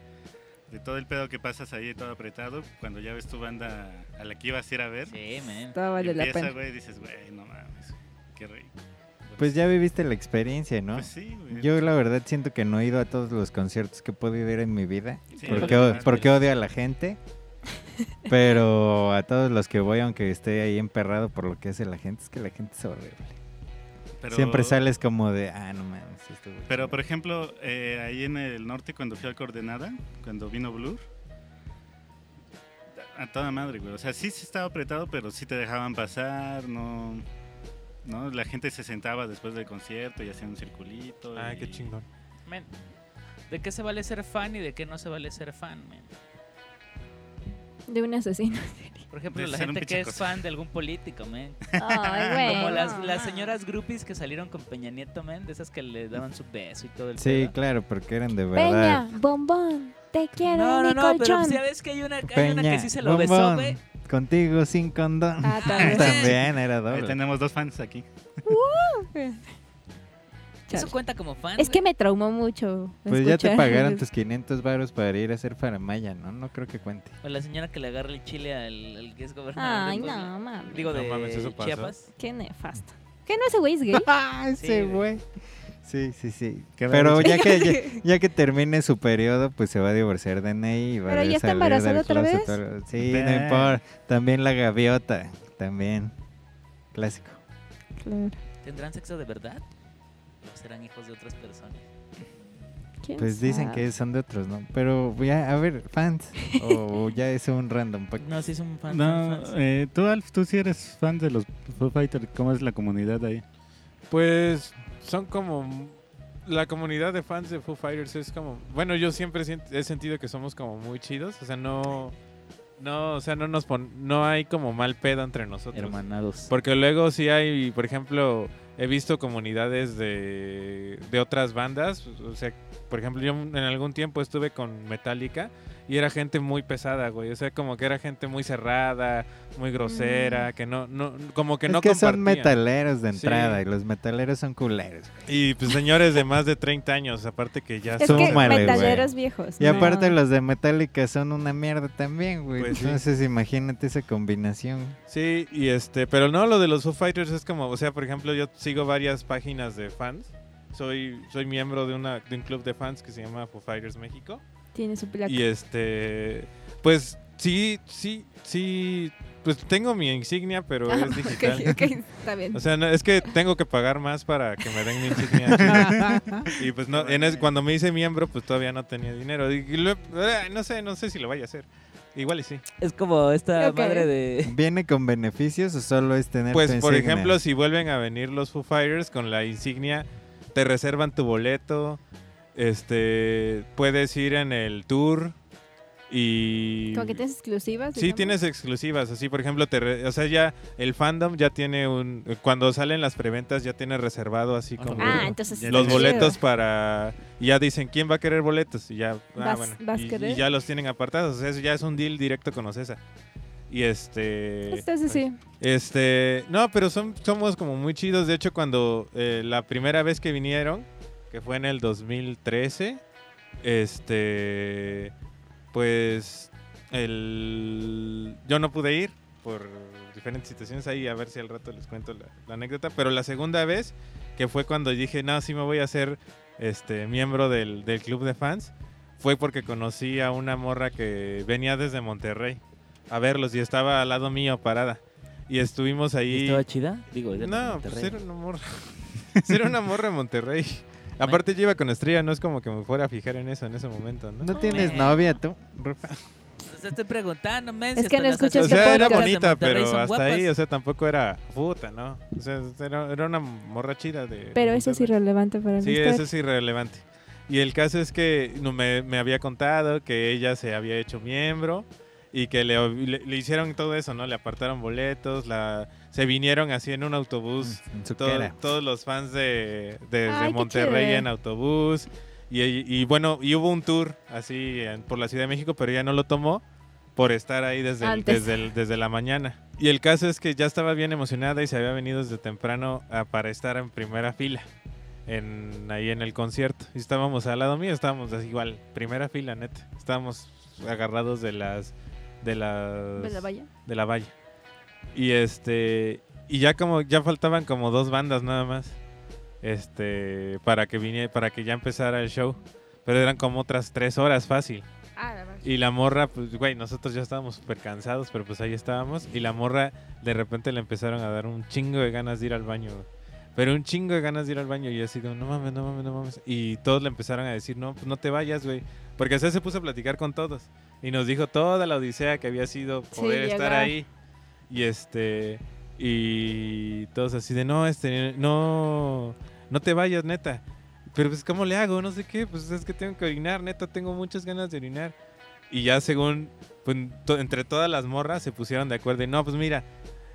de todo el pedo que pasas ahí, todo apretado, cuando ya ves tu banda a la que ibas a ir a ver, Sí, man. todo vale la empieza, pena. güey, y dices, güey, no mames, qué rico. Pues ya viviste la experiencia, ¿no? Pues sí, güey. Yo la verdad siento que no he ido a todos los conciertos que he podido ir en mi vida. Sí, pues, porque, no mames. porque odio a la gente. Pero a todos los que voy, aunque esté ahí emperrado por lo que hace la gente, es que la gente es horrible. Pero- Siempre sales como de, ah, no mames, esto güey". Pero por ejemplo, eh, ahí en el norte, cuando fui al Coordenada, cuando vino Blur, a toda madre, güey. O sea, sí se estaba apretado, pero sí te dejaban pasar, no. ¿no? La gente se sentaba después del concierto y hacían un circulito. Ah, y- qué chingón. Man, ¿De qué se vale ser fan y de qué no se vale ser fan, man? De un asesino. Por ejemplo, De la ser un gente que es pichacoso. fan de algún político, man. Ay, güey. Como las, no, las no. señoras groupies que salieron con Peña Nieto, man. De esas que le daban su beso y todo el Sí, pedo. claro, porque eran de verdad. Peña, bombón, te quiero No, en no, mi no, pero pues colchón. ya ves que hay una, hay una que sí se lo besó, bombón, güey. Contigo sin condón. Ah, también. También era Ahí doble. tenemos dos fans aquí. Eso cuenta como fan. Es que güey? me traumó mucho. Pues ya te escuchar. pagaron tus 500 varos para ir a hacer faramaya, ¿no? No creo que cuente. O la señora que le agarra el chile al, al que es gobernador. Ay, de Puebla. no, mames. Digo, No de mames, eso pasó. Chiapas. Qué nefasto. ¿Qué no ese güey es gay? Ah, Sí, ese güey. güey. Sí, sí, sí. Qué Pero barbaridad. ya que, ya, ya que termine su periodo, pues se va a divorciar de Ney. Y va Pero a ya está salir del embarazada otra closet vez. o algo. Sí, no Ve. importa. También la gaviota. También. Clásico. Claro. ¿Tendrán sexo de verdad? ¿O serán hijos de otras personas? ¿Quién Pues dicen sabe? que son de otros, ¿no? Pero ya, a ver, fans. O ya es un random. Pues, pa- No, sí es un fan. No, fan, fan. eh, tú, Alf, tú sí eres fan de los Foo Fighters. ¿Cómo es la comunidad ahí? Pues son como la comunidad de fans de Foo Fighters es como, bueno, yo siempre sient- he sentido que somos como muy chidos, o sea, no no, o sea, no nos pon- no hay como mal pedo entre nosotros. Hermanados. Porque luego sí hay, por ejemplo, he visto comunidades de, de otras bandas. O sea, por ejemplo, yo en algún tiempo estuve con Metallica y era gente muy pesada, güey. O sea, como que era gente muy cerrada, muy grosera, que no, no, como que es no que son compartían. metaleros de Sí. entrada y los metaleros son culeros. Y pues señores de más de 30 años, aparte que ya Es que Súmale, güey. metaleros viejos. Y aparte no. los de Metallica son una mierda también, güey. Pues sí. Entonces imagínate esa combinación. Sí, y este, pero no, lo de los Foo Fighters es como, o sea, por ejemplo, yo sigo varias páginas de fans. Soy, soy miembro de, una, de un club de fans que se llama Foo Fighters México. Tiene su placa. Y este, pues sí, sí, sí, pues tengo mi insignia, pero Ah, es digital. ok, ok, está bien. O sea, no, es que tengo que pagar más para que me den mi Ah. insignia. y pues no, en ese- cuando me hice miembro, pues todavía no tenía dinero. Y lo- ah, no sé, no sé si lo vaya a hacer. Igual y sí. Es como esta Ok. madre de. ¿Viene con beneficios o solo es tener Pues tu por insignia? ejemplo, si vuelven a venir los Foo Fighters con la insignia, te reservan tu boleto, este, puedes ir en el tour y Como que tienes exclusivas. Sí, digamos. tienes exclusivas, así por ejemplo, te re- o sea, ya el fandom ya tiene un cuando salen las preventas ya tiene reservado así Ah, como Ah, entonces. Ya está los chido. boletos para y ya dicen quién va a querer boletos y ya ah, ¿Vas- bueno, vas a y, querer? y ya los tienen apartados, o sea, eso ya es un deal directo con Ocesa. Y este Entonces sí. este, no, pero son, somos como muy chidos. De hecho, cuando eh, la primera vez que vinieron, que fue en el 2013, este, pues el, yo no pude ir por diferentes situaciones ahí, a ver si al rato les cuento la, la anécdota. Pero la segunda vez, que fue cuando dije, no, sí me voy a hacer este, miembro del, del club de fans, fue porque conocí a una morra que venía desde Monterrey a verlos y estaba al lado mío parada. Y estuvimos ¿Y ahí. ¿Estaba chida? Digo, era de No, pues Monterrey. era una morra. Sí, era una morra en Monterrey. Aparte yo iba con estrella, no es como que me fuera a fijar en eso en ese momento, ¿no? ¿No tienes novia tú, Rufa? Pues te estoy preguntando, men. Es si que hasta no las escuchas O Es que sea, asociaciones era podrías- de bonita, Monterrey pero son hasta ahí, guapas. o sea, tampoco era puta, ¿no? O sea, era, era una morra chida de... Pero eso es Monterrey. irrelevante para mí. Sí, eso es irrelevante. Y el caso es que no me, me había contado que ella se había hecho miembro y que le, le- le hicieron todo eso, ¿no? Le apartaron boletos, la, se vinieron así en un autobús, En su todo- cara. todos los fans de, de, de Ay, qué Monterrey chévere. en autobús. Y, y bueno, y hubo un tour así en- por la Ciudad de México, pero ella no lo tomó por estar ahí desde, el- Antes. desde, el- desde la mañana. Y el caso es que ya estaba bien emocionada y se había venido desde temprano a- para estar en primera fila. En, ahí en el concierto. Y estábamos al lado mío, estábamos así igual, primera fila, neta. Estábamos agarrados de las... De las... ¿Ves la valla? de la valla. Y este y ya como ya faltaban como dos bandas nada más. Este para que viniera para que ya empezara el show, pero eran como otras tres horas fácil. Ah, la valla. Y la morra, pues, güey, nosotros ya estábamos súper cansados, pero pues ahí estábamos. Y la morra, de repente le empezaron a dar un chingo de ganas de ir al baño, güey. Pero un chingo de ganas de ir al baño. Y así como, no mames, no mames, no mames. Y todos le empezaron a decir, no, pues no te vayas, güey. Porque así se puso a platicar con todos. Y nos dijo toda la odisea que había sido Sí, poder estar llegar. ahí. Y este. Y todos así de, no, este, no, no te vayas, neta. Pero pues, ¿cómo le hago? No sé qué. Pues es que tengo que orinar, neta, tengo muchas ganas de orinar. Y ya según, pues, to- entre todas las morras se pusieron de acuerdo. Y no, pues mira,